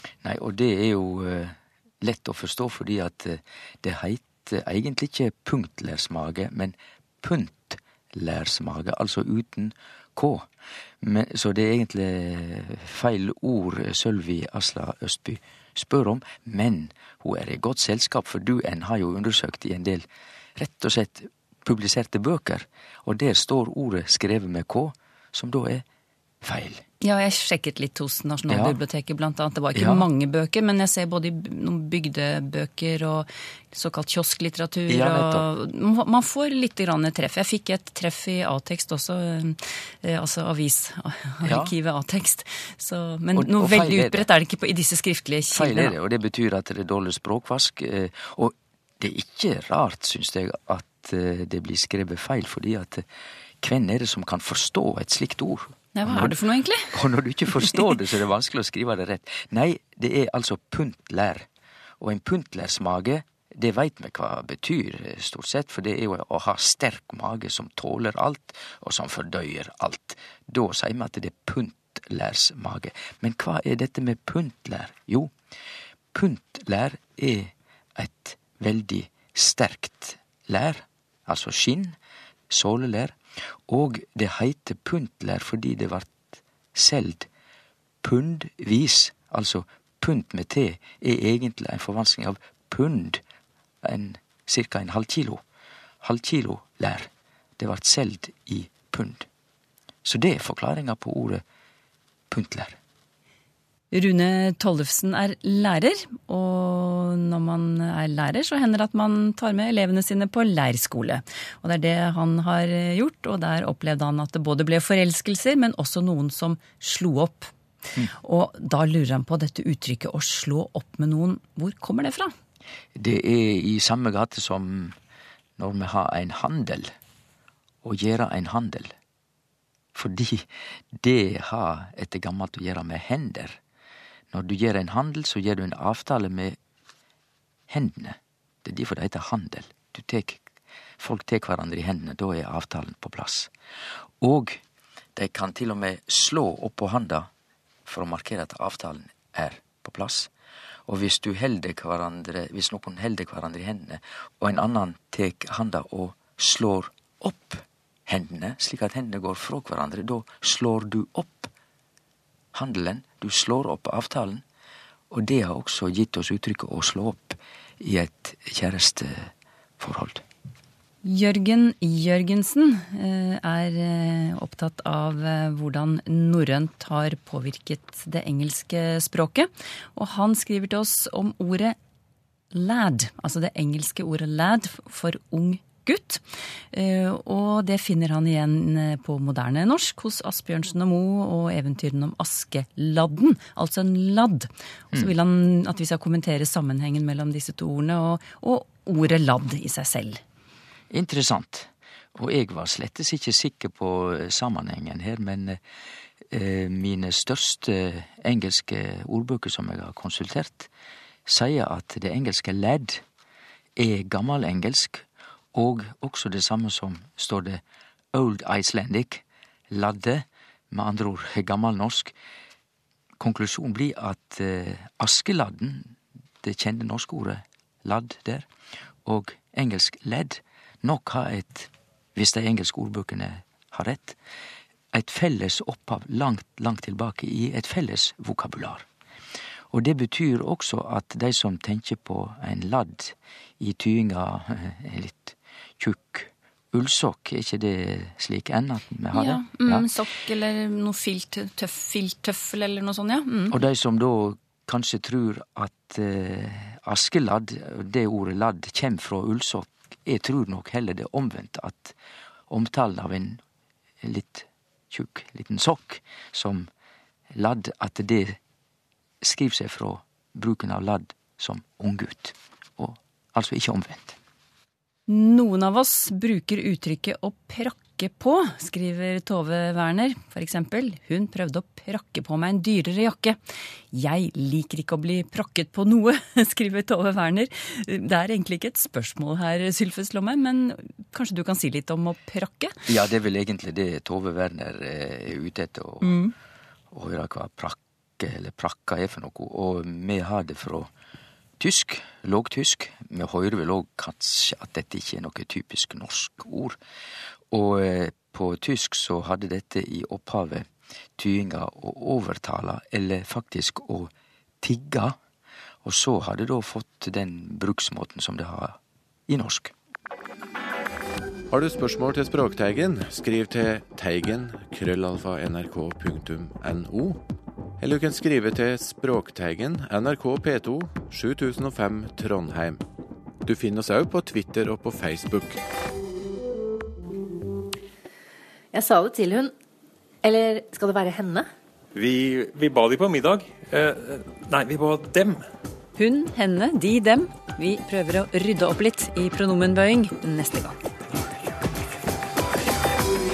Nei, og det er jo uh, lett å forstå, fordi at uh, det heter egentlig ikke punktlærsmage, men puntlærsmage, altså uten K. Men, så det er egentlig feil ord Sølvi Asla Østby spør om, men hun er i godt selskap, for du en har jo undersøkt i en del rett og slett publiserte bøker, og der står ordet skrevet med K, som da er feil. Ja, jeg sjekket litt hos Nasjonalbiblioteket blant annet. Det var ikke ja. mange bøker, men jeg ser både noen bygdebøker og såkalt kiosklitteratur. Ja, og man får litt treff. Jeg fikk et treff i A-tekst også, eh, altså avisarkivet ja. A-tekst. Men og, noe og veldig utbredt er det ikke på, i disse skriftlige kildene. Feil er det, og det betyr at det er dårlig språkvask. Eh, og det er ikke rart, syns jeg, at eh, det blir skrevet feil, fordi at hvem er det som kan forstå et slikt ord? Nei, Hva er det for noe, egentlig? Og når du ikke forstår det, så er det vanskelig å skrive det rett. Nei, det er altså puntlær. Og en puntlærsmage, det veit vi hva betyr, stort sett, for det er jo å ha sterk mage som tåler alt, og som fordøyer alt. Da sier vi at det er puntlærsmage. Men hva er dette med puntlær? Jo, puntlær er et veldig sterkt lær, altså skinn, sålelær, og det heiter puntler fordi det vart seld pundvis. Altså pund med T er egentlig en forvanskning av pund, en, cirka en halv kilo. Halv kilo lær. Det vart seld i pund. Så det er forklaringa på ordet puntlær. Rune Tollefsen er lærer, og når man er lærer, så hender det at man tar med elevene sine på leirskole. Og det er det han har gjort, og der opplevde han at det både ble forelskelser, men også noen som slo opp. Mm. Og da lurer han på dette uttrykket å slå opp med noen. Hvor kommer det fra? Det er i samme gate som når vi har en handel, å gjøre en handel. Fordi det har etter gammelt å gjøre med hender. Når du gjør en handel, så gjør du en avtale med hendene. Det er derfor det heter handel. Tek, folk tar hverandre i hendene, da er avtalen på plass. Og de kan til og med slå oppå handa for å markere at avtalen er på plass. Og hvis, hvis noen holder hverandre i hendene, og en annen tek handa og slår opp hendene, slik at hendene går fra hverandre, da slår du opp handelen. Du slår opp avtalen. Og det har også gitt oss uttrykket å slå opp i et kjæresteforhold. Jørgen Jørgensen eh, er eh, opptatt av eh, hvordan norrønt har påvirket det engelske språket. Og han skriver til oss om ordet lad, altså det engelske ordet lad for ung gutt. Og det finner han igjen på moderne norsk hos Asbjørnsen og Moe og eventyrene om Askeladden, altså en ladd. Og så vil han at vi skal kommentere sammenhengen mellom disse to ordene og, og ordet ladd i seg selv. Interessant. Og jeg var slettes ikke sikker på sammenhengen her, men eh, mine største engelske ordbøker som jeg har konsultert, sier at det engelske lad er gammelengelsk, og også det samme som står det old Icelandic, ladde, med andre ord gammelnorsk. Konklusjonen blir at eh, Askeladden, det kjente norske ordet ladd der, og engelsk ledd, nok har et, hvis de engelske ordbøkene har rett, et felles opphav langt, langt tilbake i et felles vokabular. Og det betyr også at de som tenker på en ladd i tyinga litt tjukk ullsokk, er ikke det slik enn at vi har ja, det? Ja, mm, sokk eller noe filt, tøff, filttøffel eller noe sånt, ja. Mm. Og de som da kanskje tror at eh, askeladd, det ordet ladd, kommer fra ullsokk, jeg tror nok heller det omvendt, at omtalen av en litt tjukk liten sokk som ladd, at det skriver seg fra bruken av ladd som unggutt, og altså ikke omvendt. Noen av oss bruker uttrykket å prakke på, skriver Tove Werner. For eksempel, hun prøvde å prakke på meg en dyrere jakke. Jeg liker ikke å bli prakket på noe, skriver Tove Werner. Det er egentlig ikke et spørsmål her, Sylfes Lomme, men kanskje du kan si litt om å prakke? Ja, det er vel egentlig det Tove Werner er ute etter, å, mm. å høre hva prakke eller prakka er for noe. Og vi har det fra tysk, lågtysk. Vi høyrer vel òg kanskje at dette ikke er noe typisk norsk ord. Og eh, på tysk så hadde dette i opphavet tyinga å overtale, eller faktisk å tigge. Og så har det da fått den bruksmåten som det har i norsk. Har du spørsmål til Språkteigen, skriv til teigen krøllalfa nrk.no. Eller du kan skrive til Språkteigen, NRK P2, 7005 Trondheim. Du finner oss òg på Twitter og på Facebook. Jeg sa det til hun. Eller skal det være henne? Vi, vi ba de på middag. Eh, nei, vi ba dem. Hun, henne, de, dem. Vi prøver å rydde opp litt i pronomenbøying neste gang.